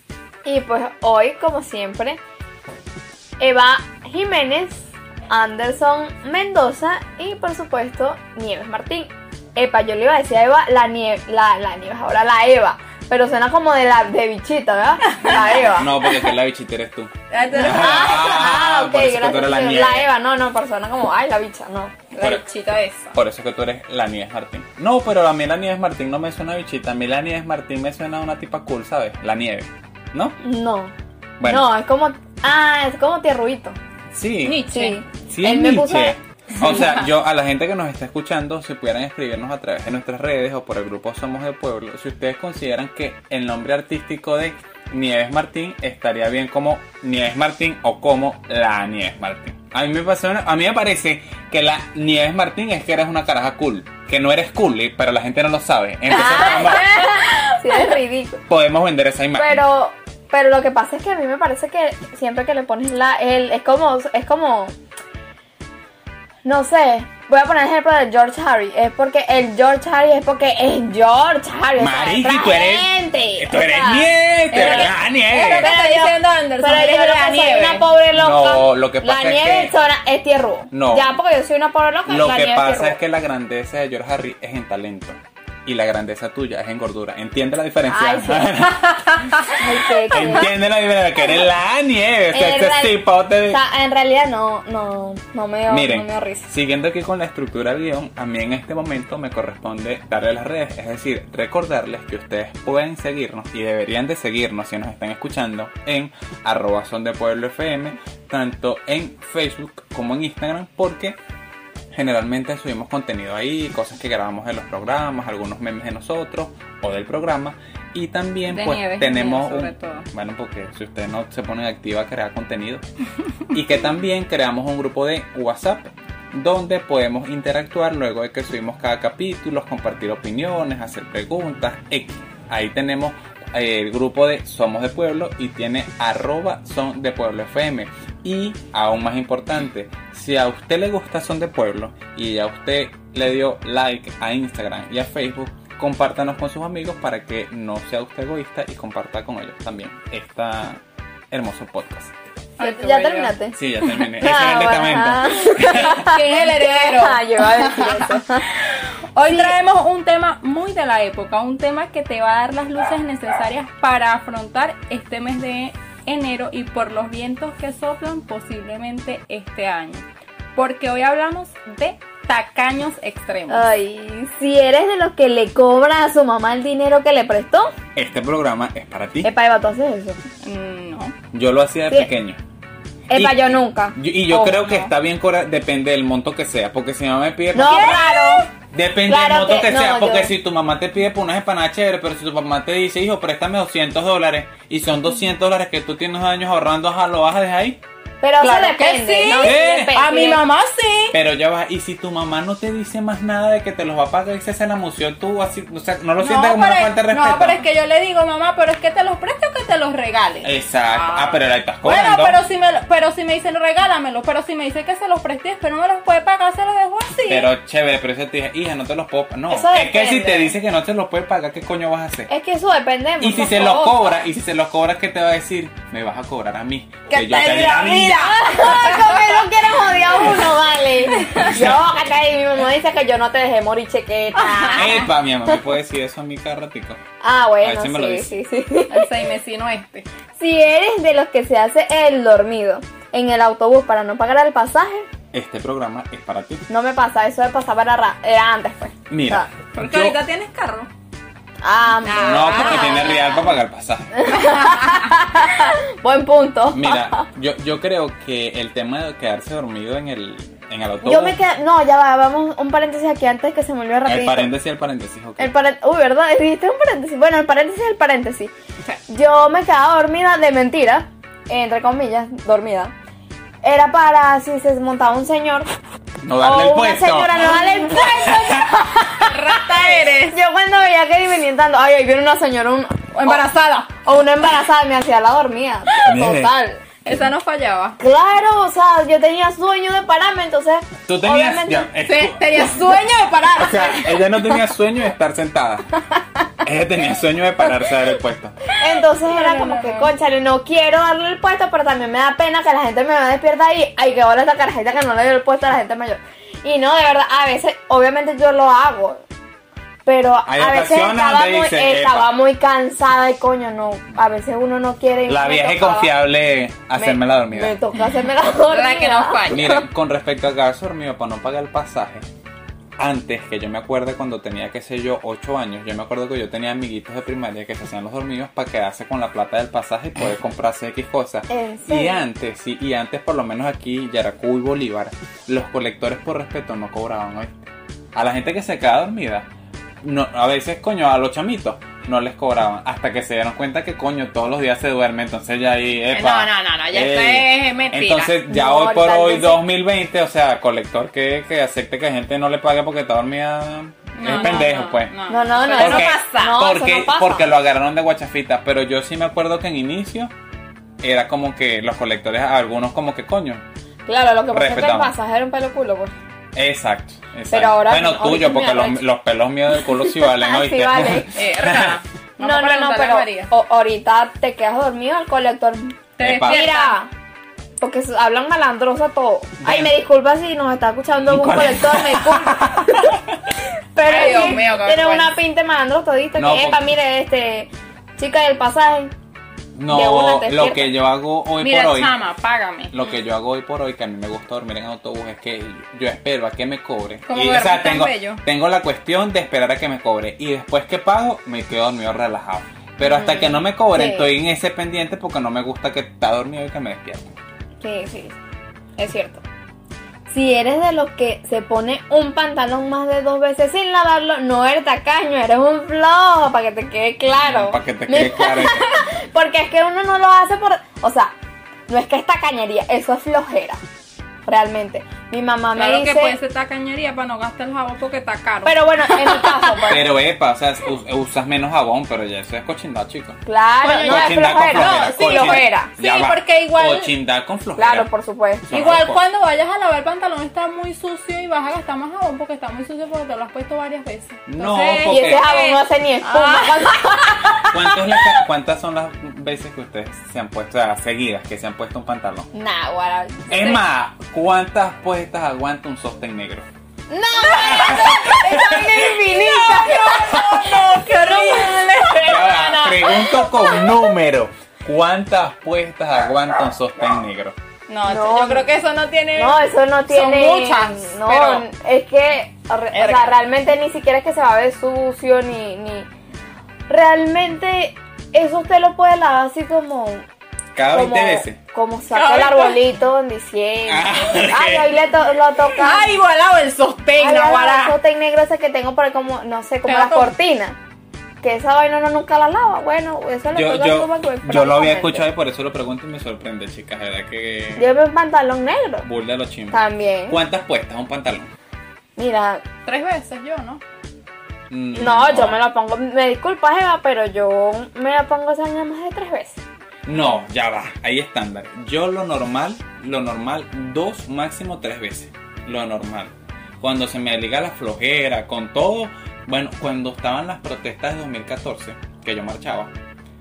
Y pues hoy, como siempre, Eva Jiménez, Anderson Mendoza y por supuesto Nieves Martín. Epa, yo le iba a decir a Eva la nieve, la, la Nieves, ahora la Eva. Pero suena como de la de bichita, ¿verdad? La Eva. No, porque que la bichita eres tú. Ah, tú eres- Ah, ok, por eso que gracias. tú eres la señor. nieve. la Eva, no, no, pero suena como, ay, la bicha, no. La bichita esa. Por eso que tú eres la Nieves Martín. No, pero a mí la Nieves Martín no me suena a bichita. A mí la Nieves Martín me suena a una tipa cool, ¿sabes? La nieve. ¿No? No. Bueno. No, es como, ah, es como tierruito. Sí. Nietzsche. Sí, Él es me puso- Nietzsche. O sea, yo a la gente que nos está escuchando, si pudieran escribirnos a través de nuestras redes o por el grupo Somos de Pueblo, si ustedes consideran que el nombre artístico de Nieves Martín estaría bien como Nieves Martín o como la Nieves Martín. A mí me, pasó una- a mí me parece que la Nieves Martín es que eres una caraja cool, que no eres cool, eh, pero la gente no lo sabe. Entonces podemos, Sí, es ridículo. podemos vender esa imagen. Pero, pero lo que pasa es que a mí me parece que siempre que le pones la, el, es como, es como, no sé. Voy a poner el ejemplo de George Harry. Es porque el George Harry es porque es George Harry. o sea, Marico, otra tú eres- gente, tú o eres sea, Nieves, tú es que- eres la Es lo que Nieves. está Pero yo- diciendo Anderson. Pero yo eres creo la que soy nieve. una pobre loca. No, lo que pasa la es nieve que- zona es tierru. No. Ya, porque yo soy una pobre loca. Lo la que nieve pasa tierru. es que la grandeza de George Harry es en talento. Y la grandeza tuya es en gordura. ¿Entiende la diferencia? Ay, Ay, qué- qué- Entiende la diferencia. Que eres la nieve. o sea, en, ese real- cipote de- o sea, en realidad no, no, no me dio, no Miren, me dio risa. siguiendo aquí con la estructura del guión, a mí en este momento me corresponde darle las redes, es decir, recordarles que ustedes pueden seguirnos y deberían de seguirnos si nos están escuchando en arroba son de pueblo FM, tanto en Facebook como en Instagram, porque generalmente subimos contenido ahí, cosas que grabamos de los programas, algunos memes de nosotros o del programa. Y también De pues Nieves, tenemos Nieves, sobre un- todo. bueno porque si ustedes no se ponen activa a crear contenido y que también creamos un grupo de WhatsApp donde podemos interactuar luego de que subimos cada capítulo, compartir opiniones, hacer preguntas, X. Ahí tenemos eh, el grupo de Somos de Pueblo y tiene arroba son de pueblo FM. Y aún más importante, si a usted le gusta Son de Pueblo y a usted le dio like a Instagram y a Facebook, compártanos con sus amigos para que no sea usted egoísta y comparta con ellos también este hermoso podcast. Ay, Ya- qué ya bello. terminaste. Sí, ya terminé. Ese era Ah, el bueno, testamento. ¿Quién es el heredero? ajá. Ah, yo iba a decir eso. Hoy traemos un tema muy de la época, un tema que te va a dar las luces necesarias para afrontar este mes de enero y por los vientos que soplan posiblemente este año. Porque hoy hablamos de tacaños extremos. Ay, si eres de los que le cobra a su mamá el dinero que le prestó, Este programa es para ti. epa, Eva, tú haces eso. Mm, no. Yo lo hacía de Sí. pequeño. Epa, Y- yo nunca. Yo- y yo Oh, creo que no. está bien cobrar, depende del monto que sea. Porque si mi mamá me pide. No, por- claro. Depende claro del monto que- que, no, sea. porque yo- si tu mamá te pide por unas empanadas chéveres, pero si tu mamá te dice, hijo, préstame 200 dólares. Y son 200 dólares que tú tienes años ahorrando, ajá, lo bajas de ahí. Pero Claro eso que depende. sí. no, ¿Qué? depende. A mi mamá sí. Pero ya va. Y si tu mamá no te dice más nada de que te los va a pagar y se la museó tú, así. O sea, no lo sientes como pero, una falta de no, respeto. pero es que yo le digo, mamá, pero es que te los presto o que te los regales. Exacto. Ah, pero la estás Bueno, cobrando. pero si me, lo- pero si me dicen regálamelo, pero si me dice que se los presté, pero no me los puede pagar, se los dejo así. Pero chévere, pero eso te dije, hija, no te los puedo pagar. No, Eso es que si depende. te dice que no te los puede pagar, ¿qué coño vas a hacer? Es que eso depende. de Y si muchas se los cosas. cobra, y si se los cobra, ¿qué te va a decir? Me vas a cobrar a mí. que te di diga, la vida. mira. Ay, como que no quieres odiar a uno, vale. Yo, acá y mi mamá dice que yo no te dejé morir chequeta. Epa, mi mamá me puede decir eso a mí cada ratico. Ah, A ver bueno, si me lo sí, sí, dice. sí. El seimesino este. Si eres de los que se hace el dormido en el autobús para no pagar el pasaje, Este programa es para ti. no me pasa. Eso de pasar para ra- eh, antes, pues. Mira. Porque yo- ahorita tienes carro. Ah, No, porque tiene real para pagar pasaje. buen punto. Mira, yo, yo creo que el tema de quedarse dormido en el, en el autobús. Yo me quedé. No, ya va, vamos un paréntesis aquí antes que se me olvide El rapidito. paréntesis, el paréntesis, ok. El paren- Uy, ¿verdad? Dijiste un paréntesis. Bueno, el paréntesis es el paréntesis. Yo me quedaba dormida de mentira, entre comillas, dormida. Era para si se montaba un señor No darle o el Oh, una puesto. señora, no darle el puesto. Rata eres. Oh. Yo cuando veía que venían tanto, ay, ahí viene una señora un, Embarazada. o una embarazada, me hacía la dormida. Mire. Total. Esa no fallaba. Claro, o sea, yo tenía sueño de pararme, entonces. Tú tenías. obviamente- ya, es- Sí, tenía sueño de O parar. sea, ella no tenía sueño de estar sentada. Ella tenía sueño de pararse a dar el puesto. Entonces era no, como no, que, no. conchale, no quiero darle el puesto, pero también me da pena que la gente me vea despierta y, ay, que bola esta carajita que no le dio el puesto a la gente mayor. Y no, de verdad, a veces, obviamente yo lo hago, pero Hay a veces ocasiones estaba, donde muy, dice, estaba "Epa". muy cansada y coño, no, a veces uno no quiere. y La me vieja y tocaba- confiable, hacerme la Me dormida. tocó hacerme la La que no dormida. falla. Miren, con respecto a quedarse dormido para no pagar el pasaje, antes que yo me acuerde cuando tenía, qué sé yo, 8 años, yo me acuerdo que yo tenía amiguitos de primaria que se hacían los dormidos para quedarse con la plata del pasaje y Eh. poder comprarse X cosas. ¿En Y serio? antes, sí, y antes por lo menos aquí, Yaracuy, Bolívar, los colectores por respeto no cobraban, ¿oíste? A la gente que se queda dormida, no, a veces, coño, a los chamitos no les cobraban, hasta que se dieron cuenta que, coño, todos los días se duerme, entonces ya ahí, epa. Eh, no, no, no, ya ey. esto es mentira. Entonces, ya No, hoy por tal hoy, vez- 2020, o sea, colector que, que acepte que gente no le pague porque está dormida, No, es no, pendejo, no, pues. No, no, no, Eso Porque- pasa. no. eso porque, pasa. porque lo agarraron de guachafita. Pero yo sí me acuerdo que en inicio era como que los colectores, algunos como que coño. Claro, lo que pasa es que el Respetamos. pasaje era un pelo culo, pues. Exacto. exacto. Pero ahora- bueno, ahorita tuyo, me porque los, arrecho. los pelos míos del culo sí valen, Sí ¿oíste? vale. Eh, Rana, vamos a No, no, no, preguntarle a pero María. o- ahorita te quedas dormido al colector. Te Epa. despierta. Mira, porque se- hablan malandros a todo. Ay, Ven. me disculpa si nos está escuchando algún ¿Cuál? colector, me disculpa. Pero Ay, Dios sí, mío, qué tiene vergüenza. una pinta de malandros todista No, que, epa, porque- mire, este, chica del pasaje. De una No, te lo despierta. que yo hago hoy Mira, por hoy. chama, págame. Lo que yo hago hoy por hoy, que a mí me gusta dormir en autobús, es que yo espero a que me cobre. ¿Cómo Y, o duermes sea, tan tengo, bello? tengo la cuestión de esperar a que me cobre. Y después que pago, me quedo dormido relajado. Pero hasta que no me cobren, Mm. sí. estoy en ese pendiente porque no me gusta que está dormido y que me despierten. Sí, sí, es cierto. Si eres de los que se pone un pantalón más de dos veces sin lavarlo, no eres tacaño, eres un flojo, para que te quede claro. Para que te quede claro. Porque es que uno no lo hace por. O sea, no es que es tacañería, eso es flojera. Realmente. Mi mamá Claro me que dice. puede ser tacañería para no gastar el jabón porque está caro. Pero bueno, en mi caso, pues, Pero epa, o sea, us- usas menos jabón, pero ya eso es cochindado, chicos. Claro, Coño, no es Cochindad flojera. No, sí, cochindad. flojera. Sí, porque igual- Cochindad con flojera. Claro, por supuesto. No, Igual por- cuando vayas a lavar el pantalón está muy sucio y vas a gastar más jabón porque está muy sucio porque te lo has puesto varias veces. No, Entonces, Y porque- ese jabón no hace ni Ah. espuma. ¿Cuánto es la ca- ¿Cuántas son las veces que ustedes se han puesto, o sea, seguidas, que se han puesto un pantalón? Nah, guara. Es más, ¿cuántas puestas aguanta un sostén negro? No, esa vaina es infinita. No, qué horrible. Ya va, pregunto con número. ¿Cuántas puestas aguanta un sostén negro? No, No. yo creo que eso no tiene... No, eso no tiene. muchas, No, pero- es que re- o sea, Erga. realmente ni siquiera es que se va a ver sucio ni, ni. Realmente eso usted lo puede lavar así como. Cada Como, 20 veces. como saca el Ahorita. arbolito en diciembre. Ah, ok. Ay, hoy le to- lo toca. ¡Ay, volado el sostén, Ay, Naguará! la sotén negra esa que tengo por ahí como, no sé, como Pero la como- cortina. Que esa vaina uno nunca la lava. Bueno, eso le Yo, toca yo, como que yo lo había prácticamente. escuchado y por eso lo pregunto y me sorprende, chicas. ¿Verdad que Yo veo un pantalón negro. burla los chimbos? También. ¿Cuántas puestas un pantalón? Mira, Tres veces yo, ¿no? Mm, no, yo me lo pongo. Me disculpa, Eva, pero yo me la pongo esa vaina más de tres veces. No, ya va, hay estándar. Yo lo normal, lo normal, dos, máximo tres veces. Lo normal. Cuando se me liga la flojera, con todo. Bueno, cuando estaban las protestas de 2014, que yo marchaba,